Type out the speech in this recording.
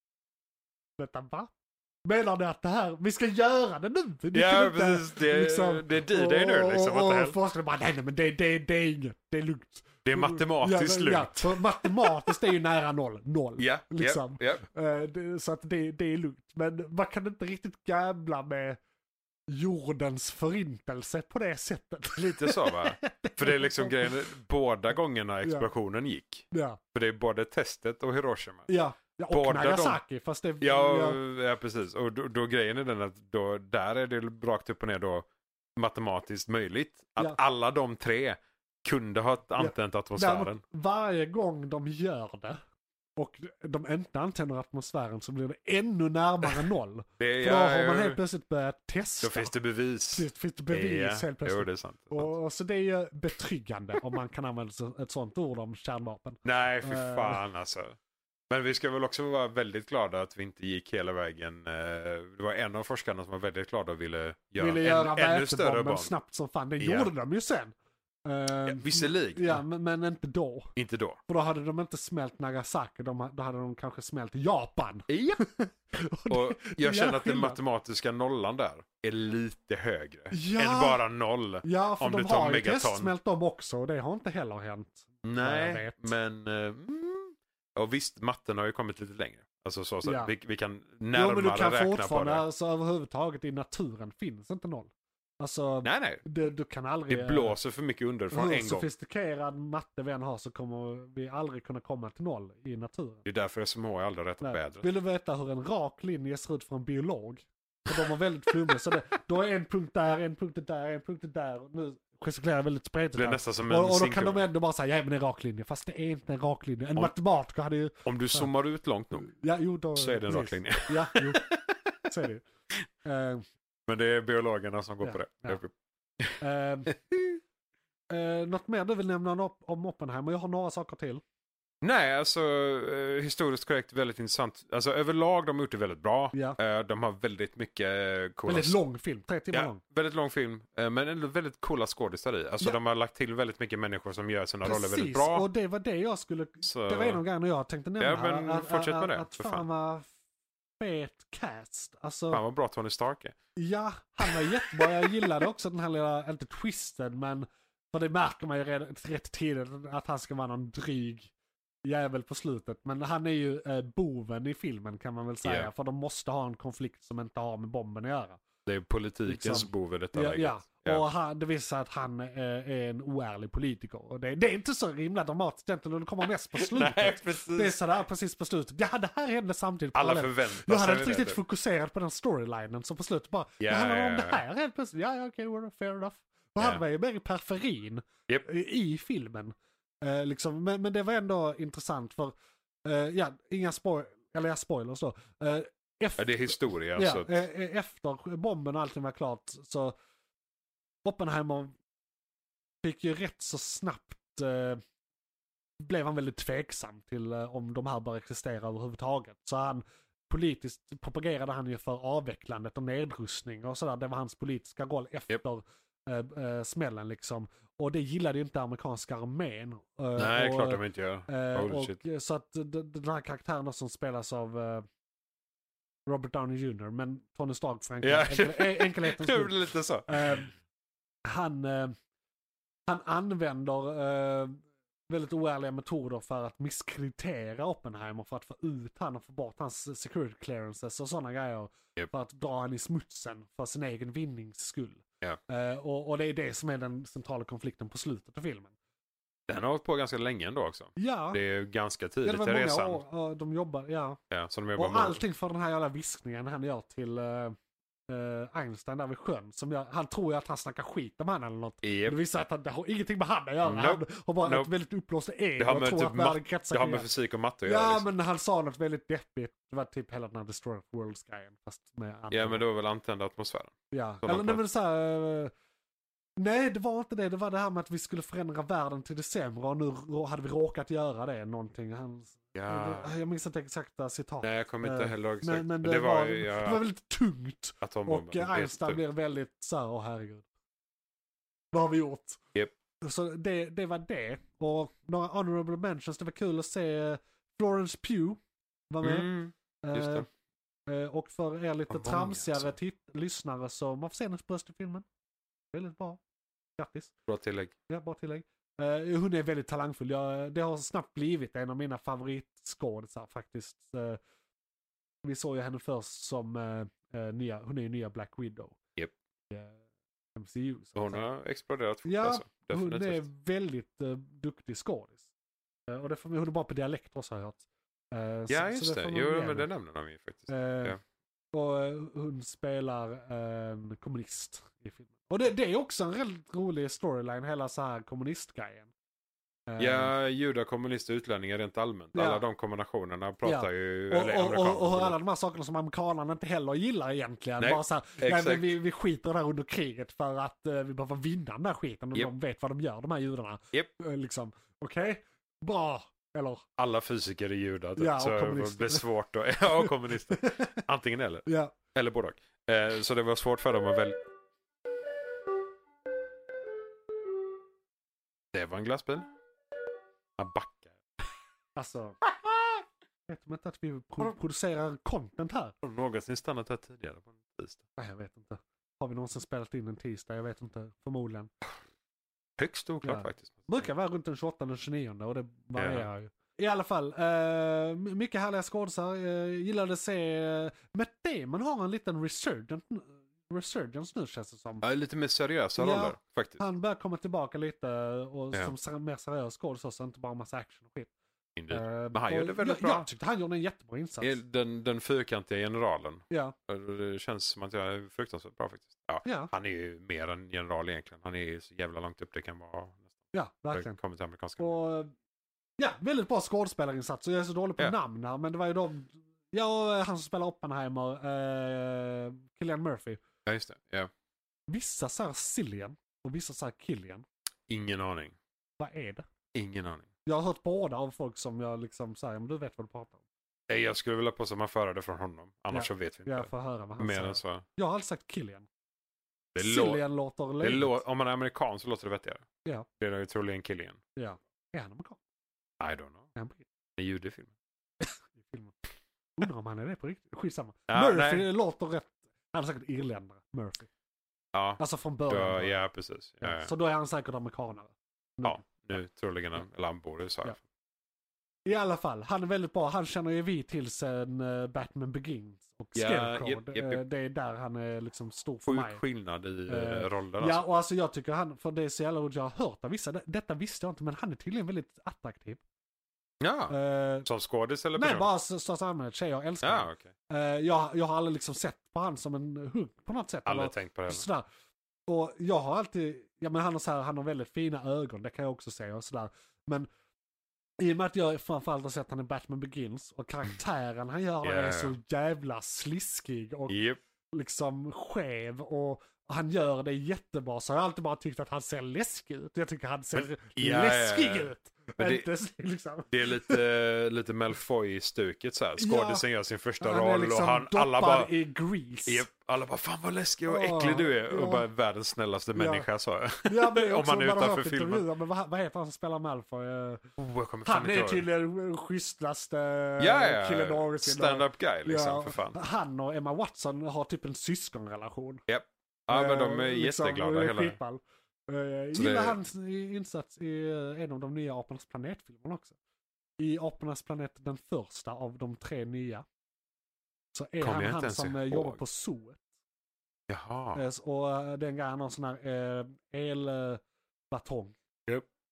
Vänta, va? Menar ni att det här, vi ska göra det nu? Ni kan ja, inte- precis. Det, liksom- det är D-Day nu liksom. What Och, the och, hell? och forskarna bara, nej, nej men det, det, det är inget, det är lugnt. Det är matematiskt ja, ja, lugnt. för matematiskt är ju nära noll. Noll. Ja, liksom. ja, ja. Eh, det- Så att det, det är lugnt. Men man kan inte riktigt gambla med jordens förintelse på det sättet. Lite så va? För det är liksom grejen, båda gångerna explosionen gick. Ja, För det är både testet och Hiroshima. ja. ja och Båda de- Nagasaki. Fast det... Ja, ja precis. Och då, då grejen är den att då, där är det rakt upp och ner då matematiskt möjligt. Att Ja. alla de tre kunde ha antänt atmosfären. Däremot, varje gång de gör det och de inte antänder atmosfären så blir det ännu närmare noll. Det, För då har man ja, helt plötsligt börjat testa. då finns det bevis. Det finns det bevis Ja, helt Jo, plötsligt. det är sant. Det är sant. och, och så det är ju betryggande om man kan använda så- ett sånt ord om kärnvapen. Nej, för Eh. fan alltså. Men vi ska väl också vara väldigt glada att vi inte gick hela vägen. eh, Det var en av forskarna som var väldigt glad och ville göra Ville en göra ännu större vätebomben bomb. snabbt som fan. Det Ja. gjorde de ju sen. Eh, Ja, Visserligen, ja, men, men inte då. inte då. För då hade de inte smält Nagasaki, de, då hade de kanske smält Japan. det- Och det är jag känner att den skillnad. matematiska nollan där är lite högre Ja. än bara noll. Ja, för Om de du tar har ju megaton. testsmält dem också och det har inte heller hänt. jag Nej, vet. men... eh, Mm. Och visst, matten har ju kommit lite längre. Alltså så, så Ja. vi, vi kan Jo, närmare men du kan räkna på fortfarande, det. alltså överhuvudtaget i naturen finns inte noll. Alltså, Nej, nej. du, du kan aldrig... eh, Det blåser för mycket underifrån Hur en gång. sofistikerad matte vi än har så kommer vi aldrig kunna komma till noll i naturen. Det är därför SMH aldrig rättat Nej. vädret. Vill du veta hur en rak linje ser ut för en biolog? För de var väldigt flummiga. så det, då är en punkt där, en punkt där, en punkt där. Och nu gestikulerar jag väldigt Det spretigt blir här. nästan som en Och, och då kan zinkgubbe. de ändå bara säga, ja men det är en rak linje. Fast det är inte en rak linje. En Om- matematiker hade ju... Om du zoomar ut långt nog Ja, jo, då, så är det en precis. rak linje. Ja, jo. Så är det ju. Eh, Men det är biologerna som går Ja, på det. ja. ehm, eh, något mer du vill nämna om, om Oppenheimer? Jag har några saker till. Nej, alltså eh, historiskt korrekt, väldigt intressant. Alltså överlag, de har gjort det väldigt bra. Ja. Eh, de har väldigt mycket eh, coola... Väldigt lång film, tre timmar Ja, lång. väldigt lång film, eh, men ändå väldigt coola skådisar i. Alltså Ja. de har lagt till väldigt mycket människor som gör sina roller väldigt Precis, bra. och det var det jag skulle... Så... Det var en av grejerna jag tänkte nämna. Ja, men att, fortsätt med att, det, Att för fan, fan. vad fet cast. Alltså, Fan vad bra Tony Stark är. ja, han var jättebra. Jag gillade också den här lilla, inte twisten, men... För det märker man ju redan rätt tidigt att han ska vara någon dryg jävel på slutet. Men han är ju eh, boven i filmen kan man väl säga. Ja. För de måste ha en konflikt som inte har med bomben att göra. Det är politikens Liksom. bov i detta Ja, läget. ja. Ja. och han, det visar sig att han eh, är en oärlig politiker. Och det, det är inte så himla dramatiskt egentligen, och det kommer mest på slutet. Nej, Det är precis. sådär precis på slutet. Ja, det här hände samtidigt. Alla parallellt. förväntar sig Jag hade inte det. riktigt fokuserat på den storylinen som på slutet bara, Ja, det handlar ja, om ja. det här helt plötsligt. Ja, ja, okej, okay, fair enough. Och Ja. han var ju mer i periferin Japp. eh, i filmen. Eh, liksom. men, men det var ändå intressant för, eh, ja, inga spoil eller ja, spoilers då. Eh, Ja, det är historia. så att- Ja, eh, eh, efter bomben och allting var klart så Oppenheimer fick ju rätt så snabbt eh, blev han väldigt tveksam till eh, om de här bör existera överhuvudtaget. Så han politiskt propagerade han ju för avvecklandet och nedrustning och sådär. Det var hans politiska roll efter eh, eh, smällen liksom. Och det gillade ju inte amerikanska armén. Eh, Nej, och, klart de inte gör. Eh, Holy och, shit. eh, så att d- d- den här karaktären då som spelas av eh, Robert Downey Jr. men Tony Stark för enkel, Ja. enkel, eh, enkelhetens Det är skull. lite så. Eh, han, eh, han använder eh, väldigt oärliga metoder för att misskreditera Oppenheimer för att få ut han och få bort hans security clearances och sådana grejer. Japp. För att dra han i smutsen för sin egen vinnings skull. Ja. Eh, och, och det är det som är den centrala konflikten på slutet av filmen. Den har hållit på ganska länge ändå också. Ja, Det är ju ganska ja, tidigt det i var många resan. år ja, de jobbade, ja. Ja, som de jobbar Och med. allting för den här jävla viskningen han gör till eh, eh, Einstein där vid sjön. Som jag, han tror ju att han snackar skit om han eller något. Japp. Det visar att han, det har ingenting med han att göra. Nope. Han har bara ett Nope. väldigt uppblåst ego Det har och med, tror typ att världen mat- kretsar det har kring med det. fysik och matte att göra. Ja, Liksom. men han sa något väldigt deppigt. Det var typ hela den här Destroy of Worlds-grejen. Fast med Ja, andra- men då väl antända atmosfären. Ja, Sådana eller nej plan. men såhär... Nej, det var inte det. Det var det här med att vi skulle förändra världen till det sämre och nu rå- hade vi råkat göra det någonting. Han, Ja. Eh, Jag minns inte exakta citat. Nej, jag kommer inte Eh, heller ihåg exakt. Men, men det, det var, var ju det var ja, väldigt tungt. atombomben. Och Det är typ. eh, Einstein jättetungt. blir väldigt så här, åh herregud. Vad har vi gjort? Japp. Så det, det var det. Och några honorable mentions, det var kul att se eh, Florence Pugh var med. Mm, just det. Eh, eh, Och för er lite Vad många, tramsigare alltså. titt- lyssnare så man får se hennes bröst i filmen. Väldigt bra. Grattis. Bra tillägg. Ja, bra tillägg. Eh, hon är väldigt talangfull. Jag, det har snabbt blivit en av mina favoritskådisar faktiskt. Eh, vi såg ju henne först som eh, eh, nya, hon är ju nya Black Widow. Japp. I, eh, MCU. så att Hon säga. har exploderat fort Ja, alltså. Hon Definitivt. är väldigt eh, duktig skådis. Eh, och det får, hon är bra på dialekter också har jag hört. Eh, så- Ja, så just det. får man Jo, ge men henne. det nämner de ju faktiskt. Eh, Och eh, hon spelar en kommunist i filmen. Och det, det är också en väldigt rolig storyline, hela så här kommunistgrejen. Eh, Ja, judar, kommunister, utlänningar rent allmänt. Ja. Alla de kombinationerna pratar Ja. ju... Och, och, amerikaner. och, och alla de här sakerna som amerikanerna inte heller gillar egentligen. Nej, bara så här, nej, men exakt. vi, vi skiter i det här under kriget för att eh, vi behöver vinna den där skiten. Och Japp. de vet vad de gör, de här judarna. Japp. Eh, liksom, okej, bra. Eller, Alla fysiker är judar. typ. Ja, och så det kommunister. blir svårt att... Ja, och kommunister. Antingen eller. ja. Eller både och. eh, Så det var svårt för dem att välja... Det var en glassbil. Han backar. Alltså, vet de inte att vi pro- producerar content här? Har de någonsin stannat här tidigare på en tisdag? Nej, jag vet inte. Har vi någonsin spelat in en tisdag? Jag vet inte. Förmodligen. Högst oklart Ja. faktiskt. Brukar vara runt den 28 den 29 och det varierar Ja. ju. I alla fall, eh, mycket härliga skådisar. Eh, gillade att se... Eh, Matt Damon har en liten resurgent, resurgence nu känns det som. Ja, lite mer seriösa Ja. roller faktiskt. Han börjar komma tillbaka lite och Ja. som ser- mer seriös skådis också, inte bara massa action och skit. Indeed. Eh, Men han och gjorde väldigt jag, bra. Jag tyckte han gjorde en jättebra insats. Den, den fyrkantiga generalen. Ja, Det känns som att jag är fruktansvärt bra faktiskt. Ja, ja, han är ju mer än general egentligen. Han är ju så jävla långt upp det kan vara. ja, verkligen. Verkligen. Kommer till amerikanska. Och, ja, väldigt bra skådespelarinsats. Jag är så dålig på Ja. namn här, men det var ju de... Ja, han som spelar Oppenheimer, eh, Killian Murphy. Ja, just det. Ja. Vissa säger Cillian och vissa säger Killian. Ingen aning. Vad är det? Ingen aning. Jag har hört båda av folk som jag liksom säger, men du vet vad du pratar om. Nej, jag skulle vilja påstå att man förde från honom. Annars Ja. alltså. så vet vi inte. Jag får höra vad han mer säger. än så. Jag har alltid sagt Killian. Det lå- Cillian låter det löjligt. lå- om man är amerikan så låter det vettigare. Ja. Det är ju troligen Killian. Ja. Är han amerikan? I don't know. Är han britt Det är jude i filmen. i filmen? Undrar om han är det på riktigt? Skitsamma. Ja, Murphy nej. låter rätt. Han är säkert irländare, Murphy. Ja, Alltså från då, början. bara. ja precis. Ja, Ja, ja. Så då är han säkert amerikanare. Eh. ja nu troligen. Eller han bor i USA. Mm. Ja. I alla fall, han är väldigt bra. Han känner ju vi till sen eh, Batman Begins och Ja, Scarecrow. japp, japp, Eh, japp. Det är där han är liksom stor för mig. Sjuk skillnad i Eh, uh, rollerna. Ja, och alltså jag tycker han, för det är så jävla roligt, jag har hört av vissa, det- detta visste jag inte, men han är tydligen väldigt attraktiv. ja. Eh, Som skådis eller nej, person? bara så- största allmänhet, tjejer älskar honom. Ja, okej. Eh, jag, jag har aldrig liksom sett på han som en hunk på något sätt. eller- Aldrig tänkt på det heller. Sådär. Och jag har alltid, ja men han har, så här, han har väldigt fina ögon, det kan jag också säga och sådär. Men i och med att jag framförallt har sett han i Batman Begins och karaktären han gör Ja. är så jävla sliskig och Japp. liksom skev och han gör det jättebra så har jag alltid bara tyckt att han ser läskig ut. Jag tycker han ser Men- ja, ja, ja. läskig ut. Men det- Inte s- liksom. Det är lite, eh, lite Malfoy-stuket så här. Skådisen gör sin första Han är roll liksom och han, doppad alla bara... i grease. Japp, alla bara fan vad läskig och Ja, äcklig du är. Och ja. bara världens snällaste människa Oh, sa jag. Ja, men Om också, man är man har utanför hört filmen. intervjuer, Men vad, vad heter han som spelar Malfoy? Eh, Oh, jag kommer fan Han inte är eh, ihåg. tydligen den schysstaste ja, killen ja. någonsin. Stand-up guy liksom Ja, för fan. Han och Emma Watson har typ en syskonrelation. Ja men de är Eh, liksom, jätteglada det är hela skitball. Eh, Så gillar det- hans i- insats i eh, en av de nya Apornas planet-filmerna också. I Apornas planet, den första av de tre nya. Så är Kommer jag han inte han ens som eh, ihåg. jobbar på zoo. Jaha. Eh, s- Och eh, den grejen har en sån här eh, elbatong. Japp.